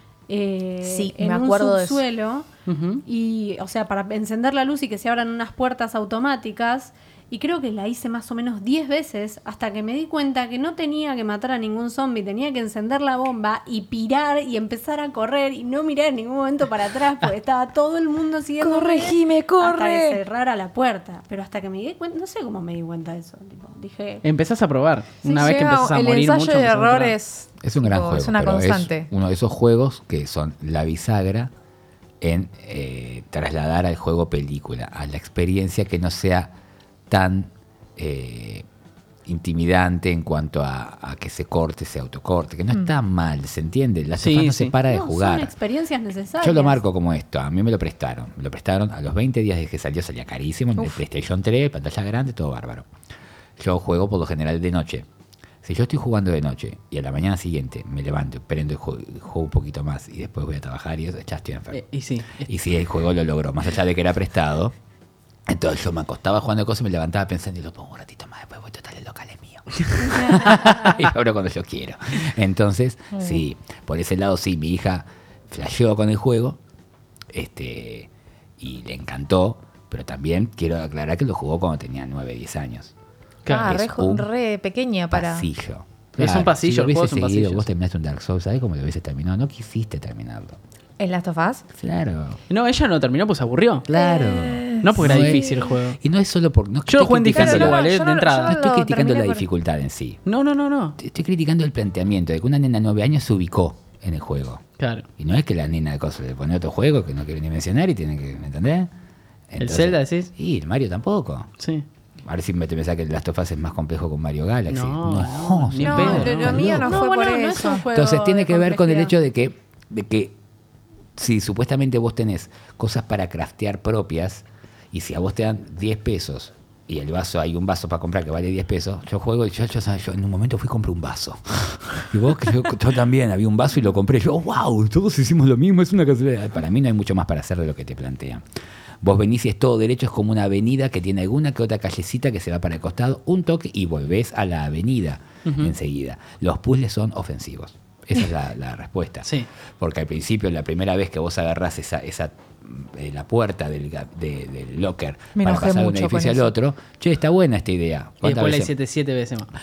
eh, Sí, en me acuerdo un de eso. subsuelo Ujú. y, o sea, para encender la luz y que se abran unas puertas automáticas. Y creo que la hice más o menos 10 veces hasta que me di cuenta que no tenía que matar a ningún zombie, tenía que encender la bomba y pirar y empezar a correr y no mirar en ningún momento para atrás Ah. porque estaba todo el mundo siguiendo. Corre, Jime, Hasta corre. que cerrara la puerta. Pero hasta que me di cuenta, no sé cómo me di cuenta de eso. tipo, dije, Empezás a probar. Sí, Una vez que llega empezás a el morir ensayo mucho, de empezás a probar. errores Es un gran tipo, juego. Oh, Es una pero constante. uno de esos juegos que son la bisagra en eh, trasladar al juego película, a la experiencia que no sea tan eh, intimidante en cuanto a, a que se corte, se autocorte, que no está mal, ¿se entiende? La Mm. Sí, sofá no sí. se para de no, jugar. son experiencias necesarias. Yo lo marco como esto, a mí me lo prestaron. Me lo prestaron a los 20 días de que salió, salía carísimo, en el PlayStation 3, pantalla grande, todo bárbaro. Yo juego por lo general de noche. Si yo estoy jugando de noche y a la mañana siguiente me levanto, prendo el juego, juego un poquito más y después voy a trabajar y eso, ya estoy enfermo. Eh, y sí. Y si el juego lo logró, más allá de que era prestado. Entonces yo me acostaba jugando cosas y me levantaba pensando y lo pongo un ratito más después, voy total, el local es mío. y lo abro cuando yo quiero. Entonces, sí, por ese lado sí, mi hija flasheó con el juego este y le encantó, pero también quiero aclarar que lo jugó cuando tenía 9, 10 años. Ah, Claro. re, es un re pequeña para. Pasillo. Es un pasillo, si lo el juego hubiese es un seguido, pasillo. vos terminaste un Dark Souls, ¿sabés cómo lo hubiese terminado? No quisiste terminarlo. ¿En Last of Us? Claro, No, ella no terminó, pues se aburrió. claro. No porque era No es- difícil el juego. Y no es solo por. Yo No lo estoy jugué en criticando difícil la- igual, eh, yo de no- entrada. yo No estoy lo criticando la terminé por- dificultad en sí. No, no, no, no. Estoy criticando el planteamiento de que una nena de 9 años se ubicó en el juego. Claro. Y no es que la nena de cosas le pone otro juego que no quiere ni mencionar y tiene que. ¿Me entendés? ¿El Zelda decís? Y el Mario tampoco. Sí. A ver si me te pensás que el Last of Us es más complejo que un Mario Galaxy. No, No, ni en No, pedo, lo, lo no, mío no, No, fue bueno, por no es eso. un juego. Entonces tiene de que ver con el complejidad. hecho de que, de que si supuestamente vos tenés cosas para craftear propias y si a vos te dan 10 pesos y el vaso, hay un vaso para comprar que vale 10 pesos, yo juego y yo, yo, yo, en un momento fui y compré un vaso. Y vos, que yo, yo también, había un vaso y lo compré. Yo, wow, todos hicimos lo mismo, es una casualidad. Para mí no hay mucho más para hacer de lo que te plantean. Vos venís y es todo derecho, es como una avenida que tiene alguna que otra callecita que se va para el costado, un toque y volvés a la avenida enseguida. Los puzzles son ofensivos. Esa es la, la respuesta. Sí. Porque al principio, la primera vez que vos agarrás esa, esa eh, la puerta del, ga- de- del locker Me para enojé pasar de un mucho con edificio al eso. otro, che, está buena esta idea. Y ¿Cuántas después la veces- hiciste siete veces más.